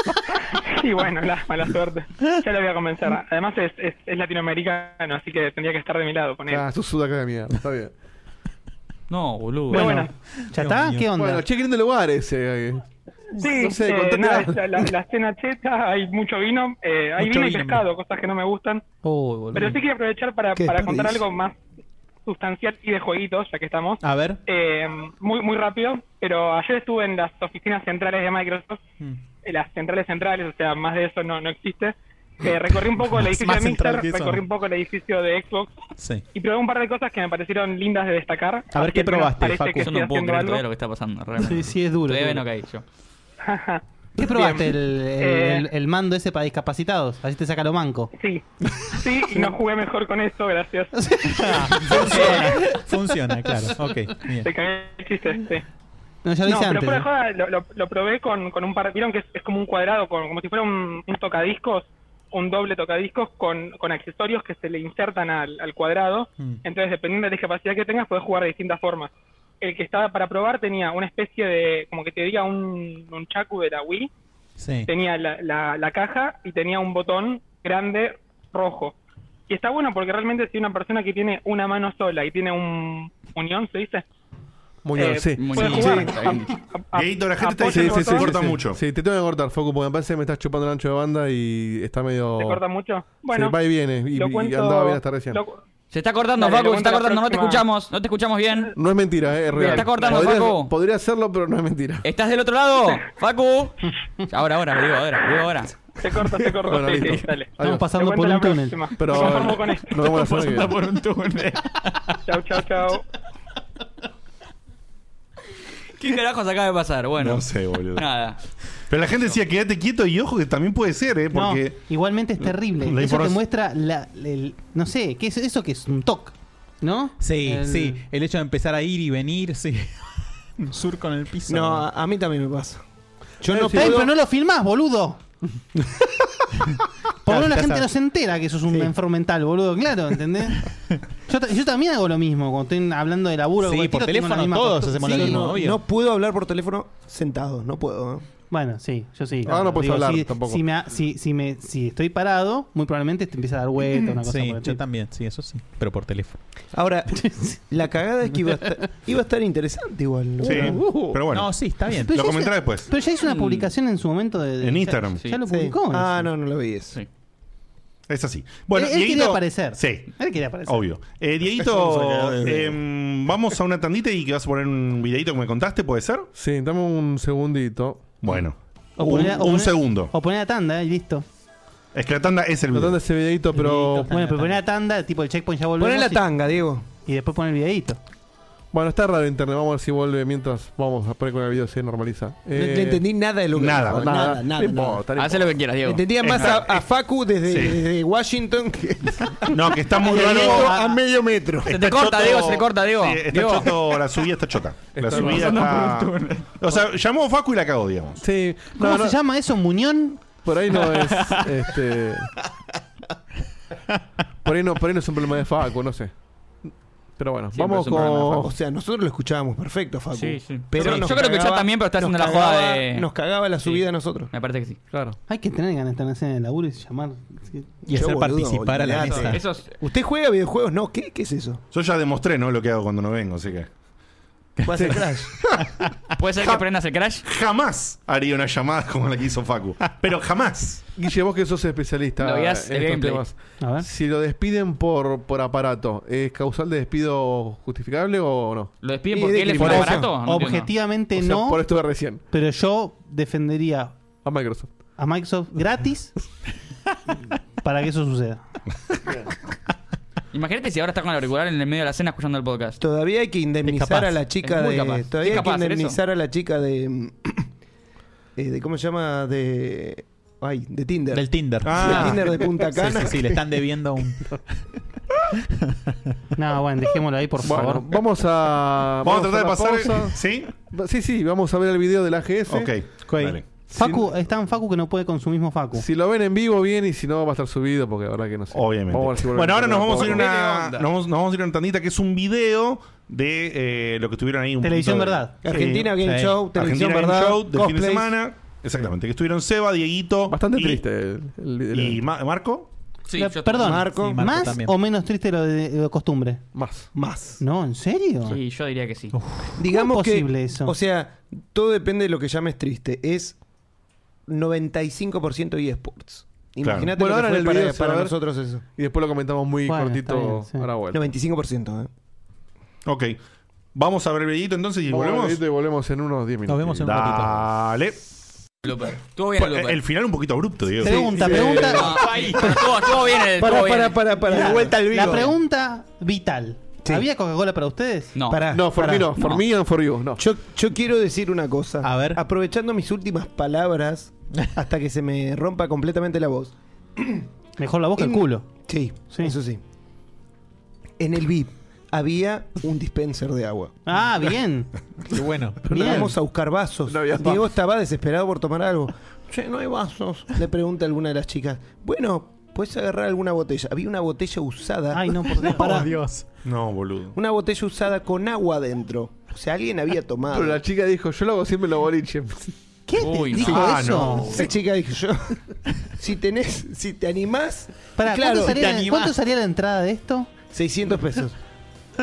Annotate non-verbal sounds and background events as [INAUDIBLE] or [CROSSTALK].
Y bueno, la mala suerte. Ya lo voy a convencer. Además es, es, es latinoamericano, así que tendría que estar de mi lado con él. Ah, sos sudaca de mierda, está bien. No, boludo. Pero bueno. ¿Ya está? ¿Qué onda? Bueno, che, qué lindo lugar ese. eh. Sí, no sé, eh, contate nada, algo. la, la- la cena cheta, hay mucho vino, eh, hay Mucho vino y vino, pescado, cosas que no me gustan. Uy, boludo. Pero sí quiero aprovechar para, Qué para contar desperdicio. algo más sustancial y de jueguitos, ya que estamos. A ver. Eh, muy, muy rápido, pero ayer estuve en las oficinas centrales de Microsoft, Mm. en las centrales centrales, o sea, más de eso no, no existe. Eh, recorrí un poco el Más edificio de central Mister, que eso, recorrí no. un poco el edificio de Xbox Sí. y probé un par de cosas que me parecieron lindas de destacar. A ver, Así ¿qué al menos probaste, parece Facu? que Yo estoy no puedo haciendo creer algo. todavía lo que está pasando. Realmente. Sí, sí, es duro, Todavía es duro. no caí yo. ¿Qué probaste? Bien. El, el- Eh, el- el mando ese para discapacitados. Así te saca lo manco. Sí, sí, y no jugué mejor con [LAUGHS] eso, gracias. Funciona, funciona, [LAUGHS] claro. Ok, bien. Te cagué el chiste, sí. No, ya lo hice pero antes, fuera de ¿eh? joda, lo, lo- lo probé con, con un par. Vieron que es, es como un cuadrado, con, como si fuera un, un tocadiscos, un doble tocadiscos con, con accesorios que se le insertan al, al cuadrado. Hmm. Mm. Entonces, dependiendo de la discapacidad que tengas, puedes jugar de distintas formas. El que estaba para probar tenía una especie de, como que te diga, un, un chaku de la Wii. Sí. Tenía la, la- la caja y tenía un botón grande rojo. Y está bueno porque realmente si una persona que tiene una mano sola y tiene un unión, ¿se dice? Muñón, Eh, sí. puede Sí. jugar. Sí. A- a- a- Gator, la gente está apoya el diciendo que se botón. corta mucho. Sí, te tengo que cortar, Foco, porque me parece que me estás chupando el ancho de banda y está medio. ¿Se corta mucho? Bueno, Sí, Oh. va y viene, y- lo y cuento- andaba bien hasta recién. lo- Se está cortando, Dale, Facu, lo se está cuento la cortando. No te próxima. escuchamos, no te escuchamos bien. No es mentira, eh, es real. está cortando, podría, Facu. podría hacerlo, pero no es [LAUGHS] mentira. ¿Estás del otro lado? Facu. [LAUGHS] Ahora, ahora, lo digo ahora, lo digo ahora. Se corta, se corta. Bueno, sí, sí, listo. dale. Estamos Te pasando cuento por la un túnel. próxima. Pero- Me conformo con esto. nos vemos la semana que viene. por un túnel. Chau, chau, chau. [LAUGHS] ¿Qué carajos acaba de pasar? Bueno. No sé, boludo. Nada. Pero la gente decía, quédate quieto y ojo que también puede ser, ¿eh? No, Porque. igualmente es terrible. La Eso te información- muestra la, el- no sé, ¿qué es eso que es un toc? ¿No? Sí, El- sí. El hecho de empezar a ir y venir, sí. [LAUGHS] Un surco en el piso. No, a, a mí también me pasa. Yo Ey, no pero puedo. no lo filmás, [LAUGHS] boludo. Por lo menos la Ya gente sabes. no se entera que sos un enfermo mental, boludo. Claro, [LAUGHS] ¿entendés? Yo, ta- yo también hago lo mismo cuando estoy hablando de laburo. Sí, con cualquiera, tengo por la teléfono misma todos costu- hacemos lo Sí, mismo, no- obvio. no- No puedo hablar por teléfono sentado, no puedo. ¿eh? Bueno, sí, yo sí. Ahora Ah, no puedes Digo, hablar si, tampoco. Si, me, ha- si, si me, si estoy parado, muy probablemente te empieza a dar vuelta, una cosa Mm, sí, por el yo estilo. también, sí, eso sí. Pero por teléfono. [LAUGHS] Ahora, la cagada es que iba a estar, iba a estar interesante igual. ¿no? Mm, Sí, uh. pero bueno. No, sí, está bien. Uh, Mm. Pero Lo ya hizo- comentará después. Pero ya hizo una publicación en su momento de, de- En ya- Instagram. Ya, lo publicó. Sí. Ah, no, no lo vi eso. Es así. Bueno, él, él quería Dieguito- aparecer. Sí. Él quería aparecer. Obvio. [LAUGHS] Eh, Eso no Dieguito, se queda em, vamos a una tandita y que vas a poner un videito que me contaste, ¿puede ser? Sí, dame un segundito. Bueno. O un poner- o un poner- segundo. O poner la tanda eh, y listo. Es que la tanda es el La video. tanda es ese videito, pero. Bueno, pero poner la tanda, tipo el checkpoint ya volvemos. Poné la y- tanga, Diego. Y después poner el videito. Bueno, está raro internet. Vamos a ver si vuelve mientras. Vamos a poner con el video si normaliza. Eh, No le entendí nada de lo que Nada, dijo, nada, nada, nada, no importa, no Haz lo que quieras, Diego. Entendía más a, Exacto. a Facu desde, Sí. desde Washington que [LAUGHS] No, que está [LAUGHS] muy que raro. Diego a medio metro. Se te corta, Diego, se te corta, Diego. Sí, está Diego. choto, la subida está [LAUGHS] chota. La Está subida pasando está. por un O sea, llamó a Facu y la cagó, digamos. Sí, no, ¿Cómo no, se llama eso? ¿Muñón? Por ahí no [LAUGHS] es. este, por, ahí no, por ahí no es un problema de Facu, no sé. Pero bueno, Siempre vamos es un programa de Facu. con. O sea, nosotros lo escuchábamos perfecto, Facu. Sí, sí. Pero Sí, nos yo creo que cagaba- ya también, pero está nos haciendo la joda cagaba- de- Nos cagaba la Sí. subida a nosotros. Me parece que sí. Claro. Hay que tener ganas de estar en la escena de laburo y llamar. sí. Y hacer participar a la olvidate. mesa. Eso es- ¿Usted juega a videojuegos? No, ¿qué, qué es eso? Yo ya demostré, ¿no? Lo que hago cuando no vengo, así que. Puede ser Crash. [LAUGHS] ¿Puede ser que prendas el Crash? Jamás haría una llamada como la que hizo Facu. Pero jamás. Guille, vos que sos especialista Lo en veías estos el gameplay. temas. A ver. Si lo despiden por, por aparato, ¿es causal de despido justificable o no? ¿Lo despiden Y porque de él que le fue por eso, aparato? No objetivamente O sea, no. Por esto de recién. Pero yo defendería a Microsoft. A Microsoft [LAUGHS] gratis para que eso suceda. Imagínate si ahora está con el auricular en el medio de la cena escuchando el podcast. Todavía hay que indemnizar capaz. a la chica Es muy de. capaz. ¿Es Todavía hay que capaz hacer indemnizar a la chica de. [CLEARS THROAT] eh, de ¿Cómo se llama? De. Ay, de Tinder. Del Tinder. Del Ah. Tinder de Punta Cana. Sí, sí, sí, le [LAUGHS] están debiendo un. No, bueno, dejémoslo ahí, por Bueno, favor. vamos a. Vamos a tratar la de pasar- pausa. ¿Sí? Sí, sí, vamos a ver el video del AGS. Ok. Facu, está en Facu que no puede con su mismo Facu. Si lo ven en vivo, bien, y si no, va a estar subido, porque ahora que no sé. Obviamente. Bueno, ahora nos vamos a ir a una, nos vamos, nos vamos a ir a una tandita que es un video de eh, lo que estuvieron ahí. Un Televisión punto de- Verdad. Argentina Game Show, Televisión Argentina Game Verdad, Show del fin de cosplays. semana. Exactamente, que estuvieron Seba, Dieguito. Bastante triste. ¿Y Ma- Marco? La- Perdón, ¿más o menos triste lo de, lo de costumbre? Más. Más. ¿No? ¿En serio? Sí, yo diría que sí. Digamos ¿Cómo es que, posible eso? O sea, todo depende de lo que llames triste. Es 95% eSports. Imagínate Bueno, lo que ahora en fue el para, video se para va a ver. nosotros eso. Y después lo comentamos muy Bueno, cortito. está bien, sí. Ahora bueno. 95%, ¿eh? Ok. Vamos a ver el videito entonces y Vamos a ver el volvemos. videíto y volvemos en unos 10 minutos. vemos en un ratito. Dale. Estuvo bien el blooper. Pues, El final un poquito abrupto, Diego. Pregunta, Sí. pregunta. Ah, ahí, estuvo, estuvo bien el. Para, estuvo bien. para, para, para. La- De vuelta al vivo. La pregunta vital. ¿Había Coca-Cola para ustedes? No. Pará, No, for pará. me no, for me and for you, no. Yo, yo quiero decir una cosa. A ver. Aprovechando mis últimas [LAUGHS] palabras hasta que se me rompa completamente la voz. [CLEARS THROAT] Mejor la voz que el En- culo. Sí, eso sí. En el VIP había un dispenser de agua. Ah, bien. Qué bueno. [LAUGHS] Pero no vamos a buscar vasos. Diego estaba desesperado por tomar algo. Che, no hay vasos. Le pregunta alguna de las chicas. Bueno, puedes agarrar alguna botella. Había una botella usada. [LAUGHS] Ay, no, por Dios. Pará. Dios. No, boludo. Una botella usada con agua adentro. O sea, alguien había tomado. Pero la chica dijo, yo lo hago siempre en los [LAUGHS] boliches. ¿Qué Uy, no. dijo Ah, eso? no. La chica dijo yo. Si tenés, si te animás, Pará, si ¿cuánto, te salía, animás, cuánto salía la entrada de esto? 600 [LAUGHS] pesos.